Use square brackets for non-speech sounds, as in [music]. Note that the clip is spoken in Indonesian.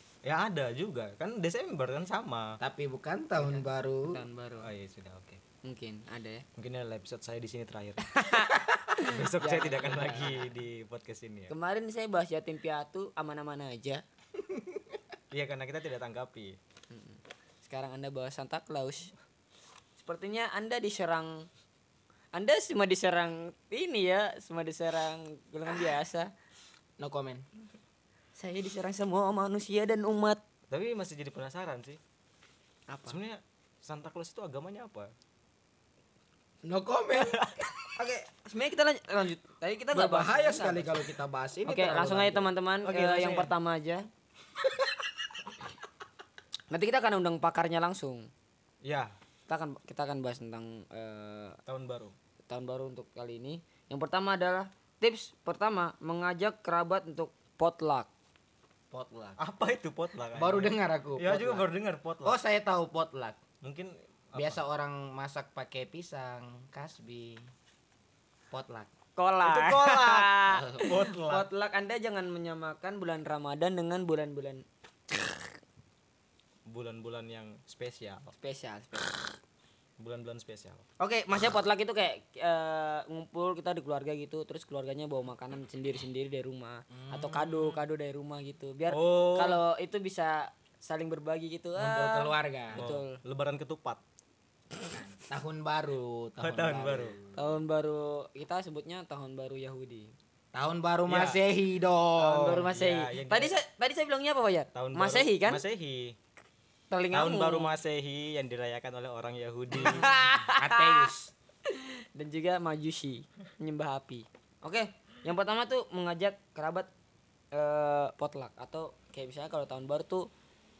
Ya ada juga. Kan Desember kan sama. Tapi bukan tahun baru. Tahun baru. Oh iya sudah oke. Mungkin ada ya. Mungkin adalah episode saya di sini terakhir. Besok saya tidak akan lagi di podcast ini ya. Kemarin saya bahas yatim piatu aman-aman aja. Iya karena kita tidak tanggapi. Sekarang Anda bahas Santa Claus. Sepertinya Anda diserang Anda cuma diserang ini ya, cuma diserang golongan biasa. No comment. Saya diserang semua manusia dan umat. Tapi masih jadi penasaran sih. Apa? Sebenarnya Santa Claus itu agamanya apa? No [laughs] comment. Oke, sebenarnya kita lanjut, lanjut. Tadi kita nggak bahas Bahaya Santa sekali Claus. kalau kita bahas ini. [laughs] Oke, terlalu langsung aja lanjut. teman-teman Oke, ke langsung yang ya. pertama [laughs] aja. Nanti kita akan undang pakarnya langsung. Ya, Kita akan kita akan bahas tentang eh, tahun baru. tahun baru untuk kali ini. Yang pertama adalah tips pertama mengajak kerabat untuk potluck. potluck. Apa itu potluck? Baru anjing? dengar aku. Ya juga potluck. baru dengar Oh, potluck. saya tahu potluck. Mungkin Biasa orang masak pakai pisang, kasbi. Potluck. Kolak. Itu [laughs] [laughs] kolak. potluck. potluck Anda jangan menyamakan bulan Ramadan dengan bulan-bulan Bulan-bulan yang spesial, spesial. spesial. bulan-bulan spesial. Oke, maksudnya potluck itu kayak eh, ngumpul kita di keluarga gitu, terus keluarganya bawa makanan sendiri-sendiri dari rumah atau kado-kado dari rumah gitu. Biar Oh. kalau itu bisa saling berbagi gitu. Kumpul Ah, keluarga. Betul. Oh, lebaran ketupat. Tahun baru, Tahun, tahun, baru. Tahun baru kita sebutnya tahun baru Yahudi. Tahun baru Ya. Masehi Tahun dong. baru Masehi. iya, yang tadi saya tadi saya bilangnya apa, Pak Yat? Tahun baru- Masehi kan? Masehi. Tahun Telingamu. baru Masehi yang dirayakan oleh orang [laughs] Yahudi. Ateis. dan juga Majusi, menyembah api. Oke, yang pertama tuh mengajak kerabat eh, potluck atau kayak misalnya kalau tahun baru tuh